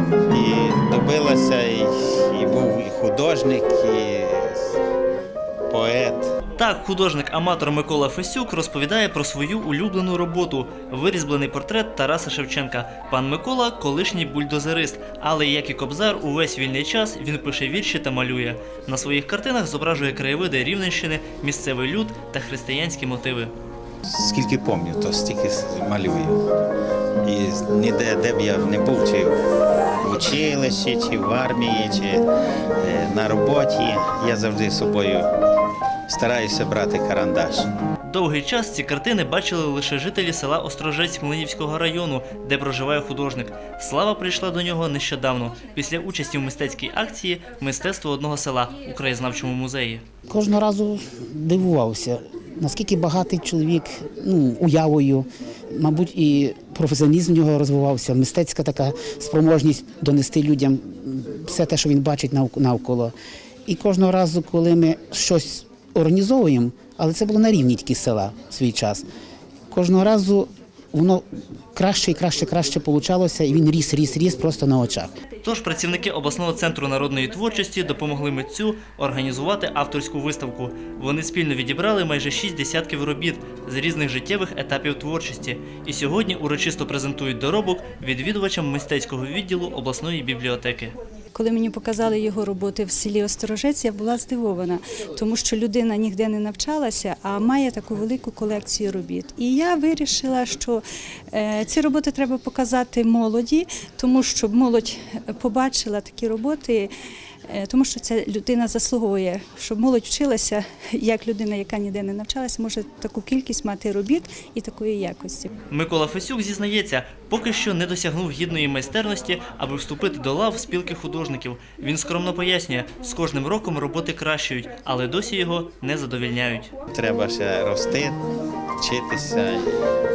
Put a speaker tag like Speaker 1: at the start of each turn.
Speaker 1: і добилася, і, і був і художник, і поет.
Speaker 2: Так, художник-аматор Микола Фесюк розповідає про свою улюблену роботу вирізблений портрет Тараса Шевченка. Пан Микола колишній бульдозерист, але як і Кобзар, увесь вільний час він пише вірші та малює. На своїх картинах зображує краєвиди Рівненщини, місцевий люд та християнські мотиви.
Speaker 1: Скільки пам'ятаю, то стільки малюю. І ніде, де б я не був, чи в училищі, чи в армії, чи е, на роботі, я завжди з собою стараюся брати карандаш.
Speaker 2: Довгий час ці картини бачили лише жителі села Острожець Млинівського району, де проживає художник. Слава прийшла до нього нещодавно, після участі в мистецькій акції Мистецтво одного села у краєзнавчому музеї.
Speaker 3: Кожного разу дивувався, наскільки багатий чоловік ну, уявою, мабуть, і професіоналізм в нього розвивався, мистецька така спроможність донести людям все те, що він бачить навколо. І кожного разу, коли ми щось організовуємо, але це було на рівні тільки села в свій час. Кожного разу воно краще і краще, краще получалося, і він ріс, ріс, ріс просто на очах.
Speaker 2: Тож працівники обласного центру народної творчості допомогли митцю організувати авторську виставку. Вони спільно відібрали майже шість десятків робіт з різних життєвих етапів творчості. І сьогодні урочисто презентують доробок відвідувачам мистецького відділу обласної бібліотеки.
Speaker 4: Коли мені показали його роботи в селі Осторожець, я була здивована, тому що людина ніде не навчалася, а має таку велику колекцію робіт. І я вирішила, що е, ці роботи треба показати молоді, тому що молодь побачила такі роботи. Е, Тому що ця людина заслуговує, щоб молодь вчилася, як людина, яка ніде не навчалася, може таку кількість мати робіт і такої якості.
Speaker 2: Микола Фесюк зізнається, поки що не досягнув гідної майстерності, аби вступити до лав спілки художників. Він скромно пояснює, з кожним роком роботи кращують, але досі його не задовільняють.
Speaker 1: Треба ще рости, вчитися